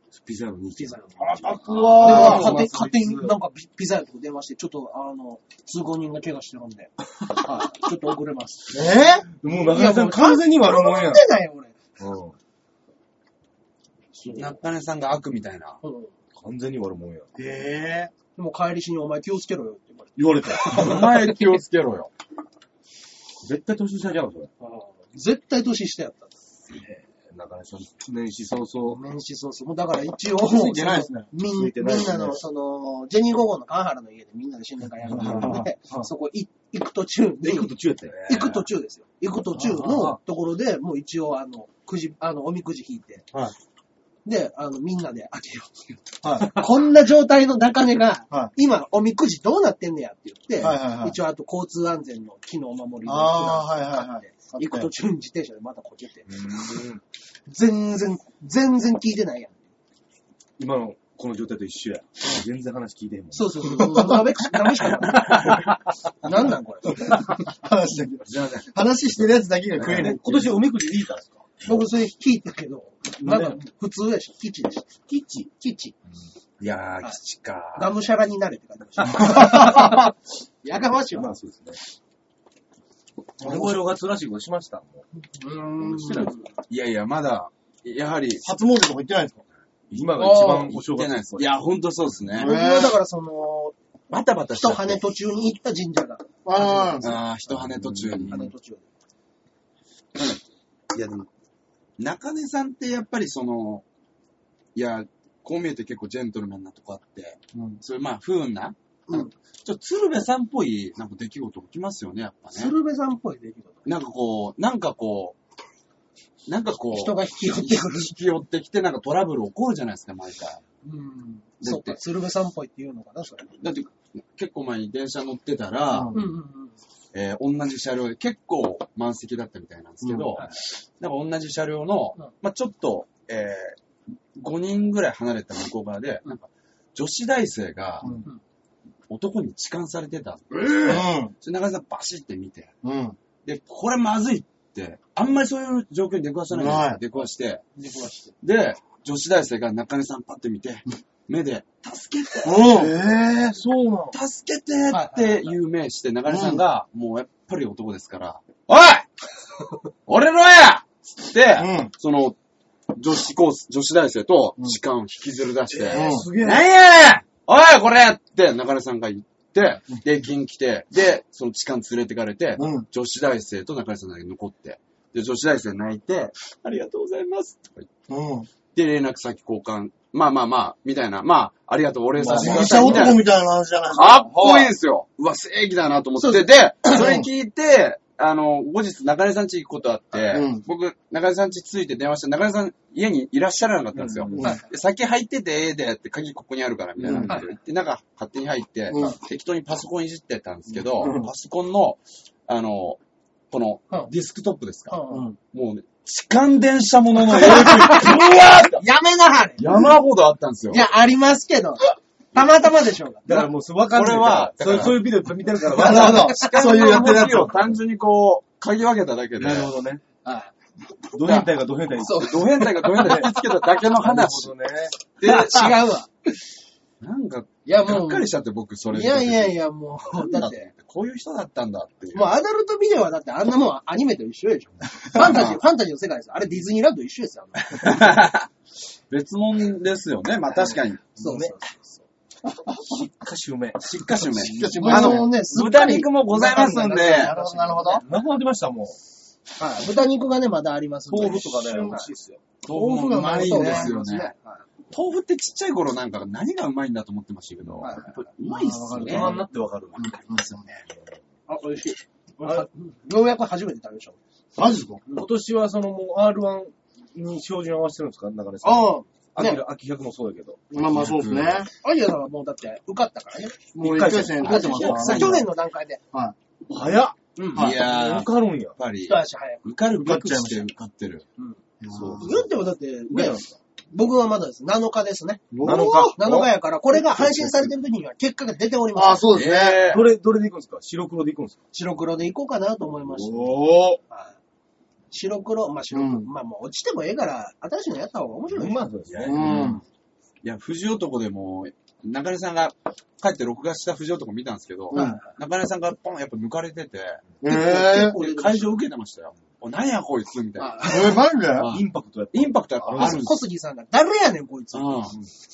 ピザの兄ピザ屋の。あくでわあ勝手に、勝手になんかピピザ屋とか電話して、ちょっと、あの、通行人が怪我してるんで、はい、ちょっと遅れ ます。えもう中井さん完全に悪者やなんん。でだよ、俺。中根さんが悪みたいな。うん完全に悪者や。ええでも帰りしにお前気をつけろよって言われて。言われた。お前気をつけろよ。絶対年下じゃん、それ。絶対年下やった。中根さん、年始早々。年始そうそう。もうだから一応、気づいてないですねみん気づいてないみでんすねなの、その、ジェニー・ゴゴの川原の家でみんなで新年会やるので、そこい行く途中に行く途中やったよね。行く途中ですよ。行く途中のところで、もう一応、あの、くじ、あの、おみくじ引いて。はで、あの、みんなで開けようって言って。 はこんな状態の中根が、は今、おみくじどうなってんねやって言って、はいはいはい一応、あと交通安全の機能お守りのあーはいはい買っはいて行く途中に自転車でまたこけて、うん全然、全然聞いてないやん。今のこの状態と一緒や。全然話聞いてへんもん。そうそうそう。 ダメか、ダメしかない。 なんなんこれ。話だけじゃあね。話してるやつだけが食えない。今年おみくじ引いたんですか僕それ聞いたけど、なんか普通やし、基地でした。基地基地。いやー、基地か。がむしゃらになれって書いてました。やかましいわ。まあそうですね。俺も正月らしいことしました。もううん。してないですいやいや、まだ、やはり、初詣とか行ってないんですか今が一番お行正って月ないです。いや、ほんとそうですね僕。はだからその、バタバタしち人ゃって跳ね途中に行った神社が、あああ、人跳ね途中に跳。ね途中で。いや、でも、中根さんってやっぱりその、いや、こう見えて結構ジェントルマンなとこあって、うんそういうまあ不運な、うんちょっと鶴瓶さんっぽいなんか出来事起きますよね、やっぱね。鶴瓶さんっぽい出来事。なんかこう、なんかこう、なんかこう、人が引き寄ってくる。引き寄ってきてなんかトラブル起こるじゃないですか、毎回。うん。そうか、鶴瓶さんっぽいっていうのかな、それ。だって、結構前に電車乗ってたら、うんうんうんうん。えー同じ車両で結構満席だったみたいなんですけど、うんはいなんか同じ車両の、うんまあちょっと、え5人ぐらい離れた向こう側で、なんか女子大生がうん男に痴漢されてた。あ。それ中井さんバシって見て、うん。うん。で、これまずいって、あんまりそういう状況に出くわさないじゃないですかない出くわして、出くわして。で、女子大生が中根さんパッて見て、目で、助けてええそうなの助けてっていう名して、中根さんが、もうやっぱり男ですから、おい 俺のやつって、うんその、女子コース、女子大生と時間を引きずる出して、えーすげえ何やねんおいこれって中根さんが言って、で、銀来て、で、その痴漢連れてかれて、うん女子大生と中根さんだけ残って、で、女子大生泣いて、ありがとうございますとか言ってうん。で、連絡先交換、まあまあまあ、みたいな、まあ、ありがとう、お礼させてくだ自さ社いみたいな男。みたいな話じゃないですか。かっこいいんですよ。うわ、正義だなと思って。で、それ聞いて、あの、後日中根さん家行くことあって、うん僕、中根さん家着いて電話して、中根さん家にいらっしゃらなかったんですよ。うんはいで先入っててええでって鍵ここにあるからみたいなこと言って、中勝手に入って、うん適当にパソコンいじってたんですけど、うんパソコンの、あの、このうんディスクトップですか、うんうん。もうね、痴漢電車ものの AV、うやわーめなはれ山ほどあったんですよい。や、ありますけど、たまたまでしょ うが。だからもうす、わかんない。これはそうそういうビデオいっぱい見てるから、なる ほど。そういうやってるや痴漢のつ動きを単純にこう、嗅ぎ分けただけで。なるほどね。はいド変態がド変態に。そう、ド変態がド変態を引きつけただけのなる話ほどね。で、違違う。うわ。なんか、いや、がもっう、かりしちゃって、僕、それいやいやいや、や、もなう、んだだっ、ってて、こういう人だったんだっていう。もうアダルトビデオはだってあんなもんはアニメと一緒 でしょ。ファンタジー、ファンタジーの世界です。あれディズニーランドと一緒ですよ。あんなの 別物ですよね。まあ確かに。そうそうそう。歌手名。しっかしめ。しかしあものうね、すっか豚り肉もございますんで、なるほど、なるほど。なくなってました、もう。はい。豚肉がね、まだありますんで。豆腐とかね、はい美味しいっすよ。豆腐もうまいんですよ豆腐がうまいですね。。豆腐ってちっちゃい頃なんか何がうまいんだと思ってましたけど、はいやっぱりうまいっすよ大ね。人になってわかる。わかりますよね。あ、美味しい。あれようやく初めて食べましょう。マジか今年はそのもう R1 に照準合わせてるんですか中根さん。ああ、秋ね。楽秋百もそうだけど。まあまあそうですね。アジアさんはもうだって受かったからね。もう一回戦勝ってますから去年の段階で、早っうん。はいいやー、やわっかるんや。ぱり一、足早く。受かるべくして受かってる。そう言ってもだって、ねね、僕はまだです。7日ですね。 7日。 7日やから、これが配信されてる時には結果が出ております。ああ、そうですね。えーどれ、どれで行くんですか白黒で行くんですか白黒でいこうかなと思いました。おー。白黒、まあ白黒、うんまあもう落ちてもええから、新しいのやった方が面白いでしょ。まあそうですうね。ん。いや、藤男でも、中根さんが帰って録画した藤男見たんですけど、うん中根さんがポンやっぱ抜かれてて、え結え構で結構会場受けてましたよ。お、なんやこいつみたいな。あえー、マジであインパクトやっインパクトやっぱあるんで小す杉さんが、誰やねんこいつ。よ。うん